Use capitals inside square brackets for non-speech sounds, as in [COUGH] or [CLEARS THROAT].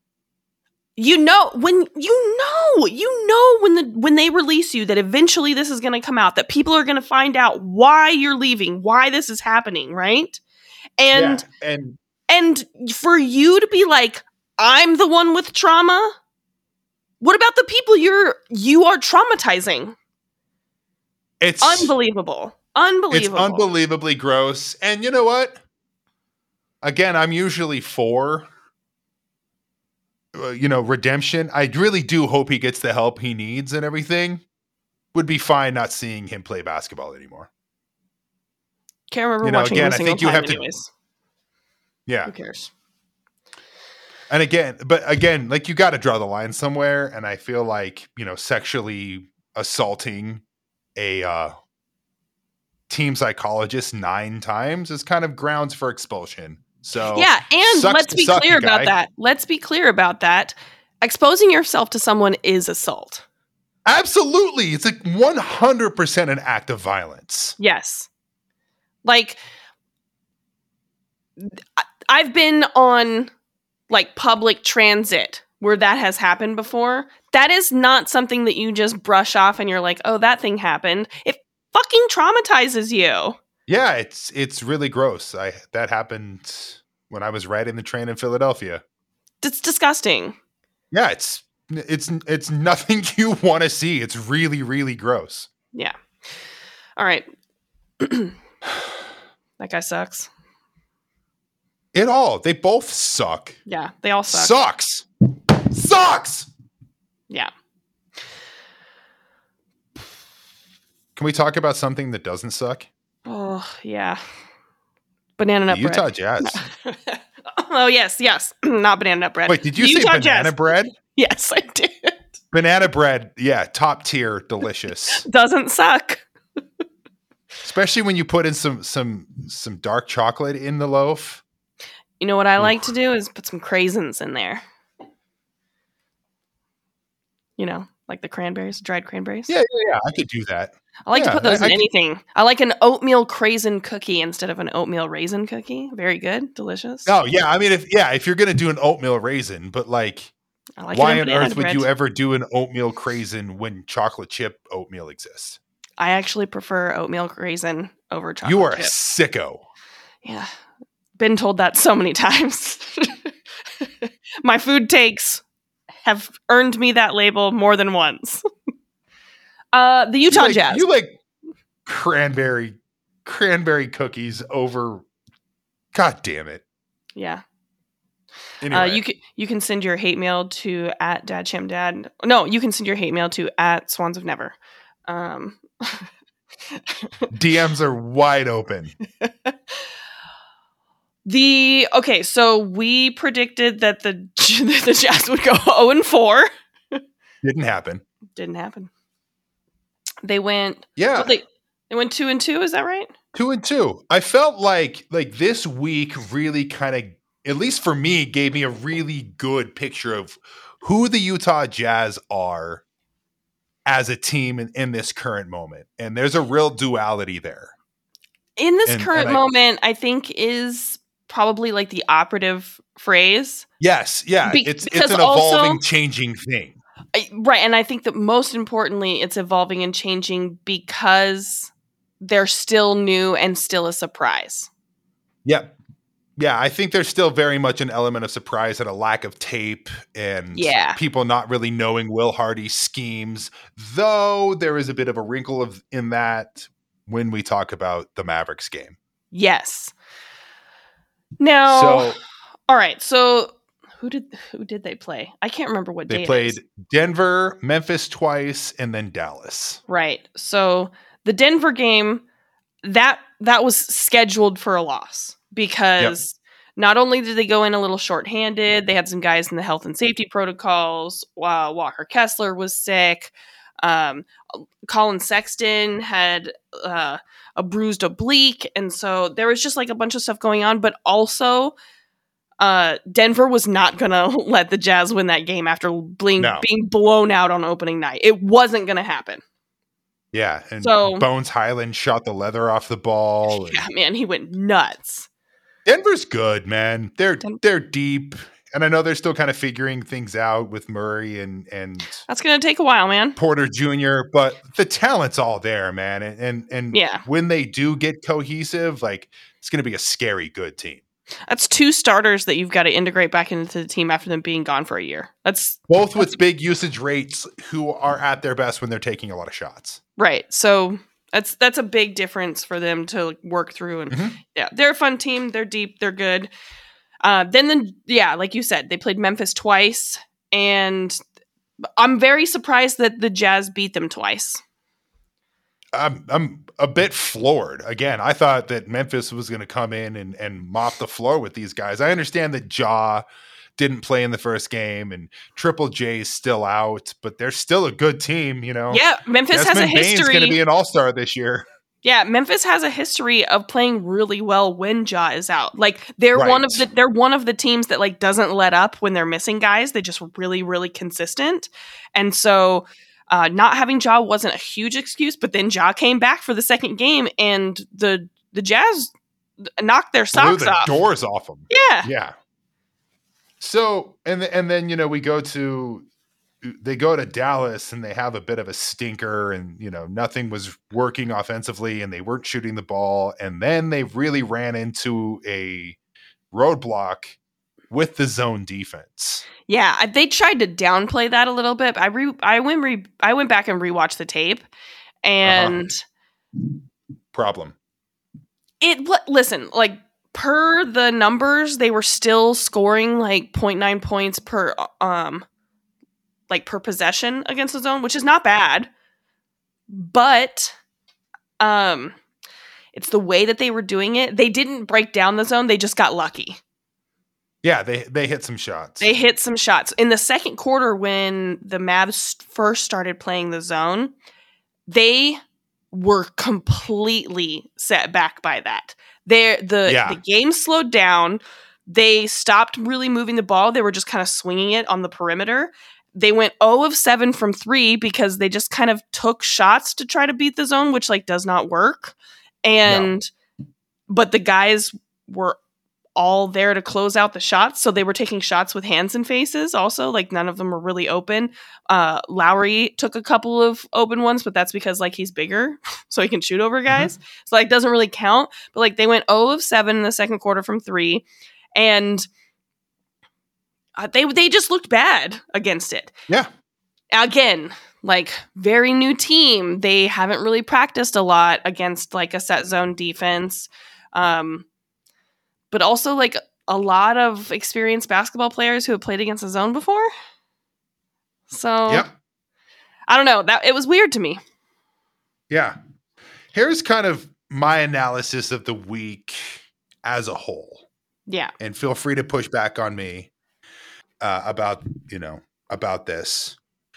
you know, when you know, you know, when the when they release you that eventually this is going to come out, that people are going to find out why you're leaving, why this is happening, right? And Yeah, and and for you to be like, I'm the one with trauma. What about the people you're you are traumatizing? it's Unbelievable. Unbelievable. It's unbelievably gross. And you know what? Again, I'm usually for uh, you know, redemption. I really do hope he gets the help he needs and everything. Would be fine not seeing him play basketball anymore. Can't remember You know, watching again, I think you have to- anyways. Yeah. Who cares? And again, but again, like you got to draw the line somewhere. And I feel like, you know, sexually assaulting a uh, team psychologist nine times is kind of grounds for expulsion. So, yeah, and let's be clear about guy. that. Let's be clear about that. Exposing yourself to someone is assault. absolutely. It's like 100% an act of violence. Yes. Like I've been on like public transit where that has happened before. That is not something that you just brush off and you're like, "Oh, that thing happened." It fucking traumatizes you. Yeah, it's it's really gross. I that happened when I was riding the train in Philadelphia. It's disgusting. Yeah, it's it's it's nothing [LAUGHS] you want to see. It's really really gross. Yeah. All right. [CLEARS THROAT] that guy sucks. It all. They both suck. Yeah, they all suck. Sucks. Sucks. yeah. Can we talk about something that doesn't suck? Oh, yeah. Banana nut Utah bread. Jazz. [LAUGHS] oh, yes, yes. [CLEARS THROAT] Not banana nut bread. Wait, did you The say banana Jazz. bread? [LAUGHS] Yes, I did. Banana bread, yeah, top tier, delicious. [LAUGHS] Doesn't suck. Especially when you put in some some some dark chocolate in the loaf. You know what I like to do is put some craisins in there. You know, like the cranberries, dried cranberries. Yeah, yeah, yeah. I could do that. I like yeah, to put those I- in I anything. I like an oatmeal craisin cookie instead of an oatmeal raisin cookie. Very good, delicious. Oh yeah, I mean, if yeah, if you're gonna do an oatmeal raisin, but like, like why on earth would bread. you ever do an oatmeal craisin when chocolate chip oatmeal exists? I actually prefer oatmeal raisin over chocolate. you are a sicko. Yeah. Been told that so many [LAUGHS] times. [LAUGHS] My food takes have earned me that label more than once. [LAUGHS] uh the Utah you like, Jazz. You like cranberry cranberry cookies over. God damn it. yeah. Anyway, Uh you can you can send your hate mail to at dad sham dad. No, you can send your hate mail to at swans of never. Um DMs are wide open. The okay, so we predicted that the [LAUGHS] the Jazz would go 0 [LAUGHS] and 4. Didn't happen. Didn't happen. They went Yeah, Well, they they went two and two. Is that right? two and two. I felt like like this week really kind of, at least for me, gave me a really good picture of who the Utah Jazz are as a team in, in this current moment, and there's a real duality there. In this And- current and I- moment, I think is probably like the operative phrase. Yes, yeah, Be- it's it's an also- evolving, changing thing. I, right, and I think that most importantly, it's evolving and changing because they're still new and still a surprise. Yeah. Yeah, I think there's still very much an element of surprise and a lack of tape and Yeah. people not really knowing Will Hardy's schemes, though there is a bit of a wrinkle of in that when we talk about the Mavericks game. Yes. Now, So all right. So who did who did they play? I can't remember what they played. Denver, Memphis twice, and then Dallas. Right. So the Denver game that that was scheduled for a loss because not only did they go in a little shorthanded, they had some guys in the health and safety protocols. While Walker Kessler was sick, um, Collin Sexton had uh, a bruised oblique, and so there was just like a bunch of stuff going on. But also, uh, Denver was not gonna [LAUGHS] let the Jazz win that game after being No. being blown out on opening night. It wasn't gonna happen. Yeah, and So- Bones Hyland shot the leather off the ball. [LAUGHS] and Yeah, man, he went nuts. Denver's good, man. They're Den- they're deep, and I know they're still kind of figuring things out with Murray and and That's gonna take a while, man. Porter Jr., but the talent's all there, man. And and, and Yeah. when they do get cohesive, like it's gonna be a scary good team. That's two starters that you've got to integrate back into the team after them being gone for a year. That's Both with big usage rates who are at their best when they're taking a lot of shots. right. So that's that's a big difference for them to work through. And Mhm. yeah, they're a fun team. They're deep. They're good. Uh, then, the, yeah, like you said, they played Memphis twice, and I'm very surprised that the Jazz beat them twice. I'm I'm a bit floored. Again, I thought that Memphis was going to come in and and mop the floor with these guys. I understand that Ja didn't play in the first game and Triple J is still out, but they're still a good team, you know. Yeah, Memphis has a Desmond history. going to be an all-star this year. Yeah, Memphis has a history of playing really well when Ja is out. Like they're one of the they're one of the teams that like doesn't let up when they're missing guys. They just really really consistent. And so uh, not having Ja wasn't a huge excuse, but then Ja came back for the second game and the the Jazz knocked their Blew socks the off. doors off them. Yeah. Yeah. So and and then you know we go to they go to Dallas and they have a bit of a stinker and you know nothing was working offensively and they weren't shooting the ball and then they really ran into a roadblock with the zone defense. Yeah, they tried to downplay that a little bit. I re- I went re- I went back and rewatched the tape and Problem. it what listen like per the numbers they were still scoring like 0.9 points per um like per possession against the zone which is not bad but um it's the way that they were doing it they didn't break down the zone they just got lucky Yeah, they they hit some shots. they hit some shots in the second quarter when the Mavs first started playing the zone. They were completely set back by that. They the Yeah. the game slowed down. They stopped really moving the ball. They were just kind of swinging it on the perimeter. They went 0 of 7 from 3 because they just kind of took shots to try to beat the zone, which like does not work. And but the guys were all there to close out the shots. So they were taking shots with hands and faces also. Like none of them were really open. Uh Lowry took a couple of open ones, but that's because like he's bigger, [LAUGHS] so he can shoot over guys. So like doesn't really count. But like they went 0 of 7 in the second quarter from 3 and uh, they they just looked bad against it. yeah. Again, like very new team. They haven't really practiced a lot against like a set zone defense. Um but also like a lot of experienced basketball players who have played against the zone before. So Yep. I don't know. That it was weird to me. Yeah. Here's kind of my analysis of the week as a whole. Yeah. and feel free to push back on me uh, about you know about this.